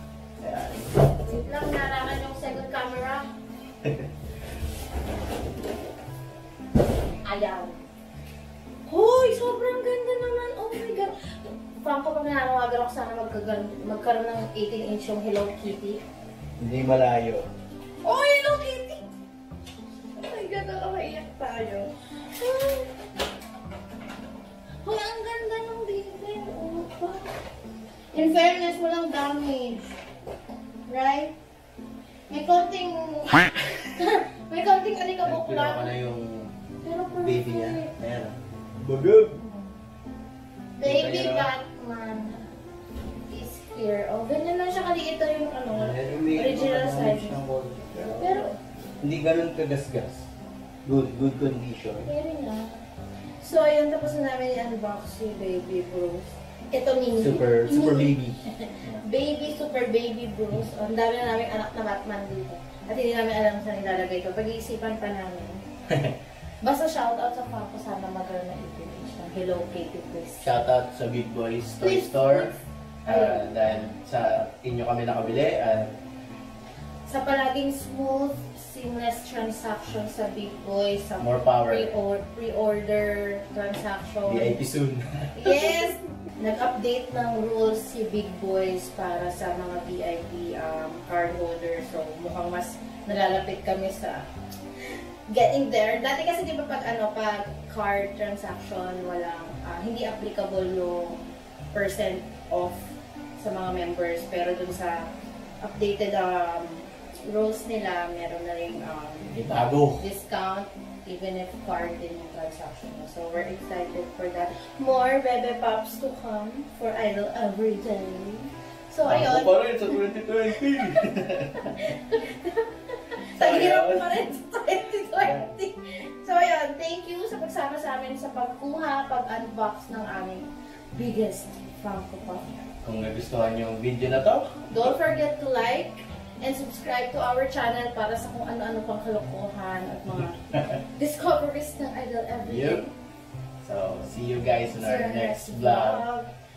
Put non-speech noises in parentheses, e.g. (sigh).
Ayan. Wait lang, narangan yung. Ayaw. Hoy, sobrang ganda naman. Oh my God. Pang ko pa nananawagan ako sana magkagan, magkaroon ng 18 inch yung Hello Kitty. Hindi malayo. Oh, Hello Kitty! Oh my God, nakakaiyak tayo. Ay. Hoy, ang ganda ng design. Oh. In fairness, walang damage. Right? May konting... (laughs) may konting alikabok Pila ko na lang. yung Pero baby niya. Ayan. Bagag. Baby Kita niyo na? Batman. year. Oh, ganyan lang siya kaliit ito yung ano, original size. Pero, Pero, hindi ganun kagasgas. Good, good condition. Meron na. So, ayun, tapos na namin i-unbox si Baby Bruce. Ito mini. Super, super baby. (laughs) Baby, super baby Bruce. Ang dami na namin anak na Batman dito. At hindi namin alam saan nilalagay ko. Pag-iisipan pa namin. (laughs) Basta shoutout sa Papa, sana mag-girl na siya. Hello, Katie Chris. Shoutout sa Big Boys Toy Please, Store. please. Uh, dahil sa inyo kami nakabili. Uh, Sa palaging smooth, seamless transaction sa Big Boy, sa More power. pre-or- pre-order transaction. VIP soon. Yes! (laughs) Nag-update ng rules si Big Boys para sa mga VIP um, card holders. So, mukhang mas nalalapit kami sa getting there. Dati kasi di ba pag ano, pag card transaction, walang, ah, hindi applicable yung percent off sa mga members. Pero dun sa updated um, rules nila, meron na rin um, Itago. discount even if card din yung transaction. So, we're excited for that. More Bebe Pops to come for Idol every day. So, ayun. Ako pa rin sa 2020. Taghirap (laughs) pa rin sa 2020. So, ayun. Thank you sa pagsama sa amin sa pagkuha, pag-unbox ng aming biggest Funko Pop. Kung nagustuhan niyo yung video na to, Don't forget to like and subscribe to our channel para sa kung ano-ano pang kalokohan at mga (laughs) discoveries ng Idol every day. Yep. So, see you guys in our next vlog.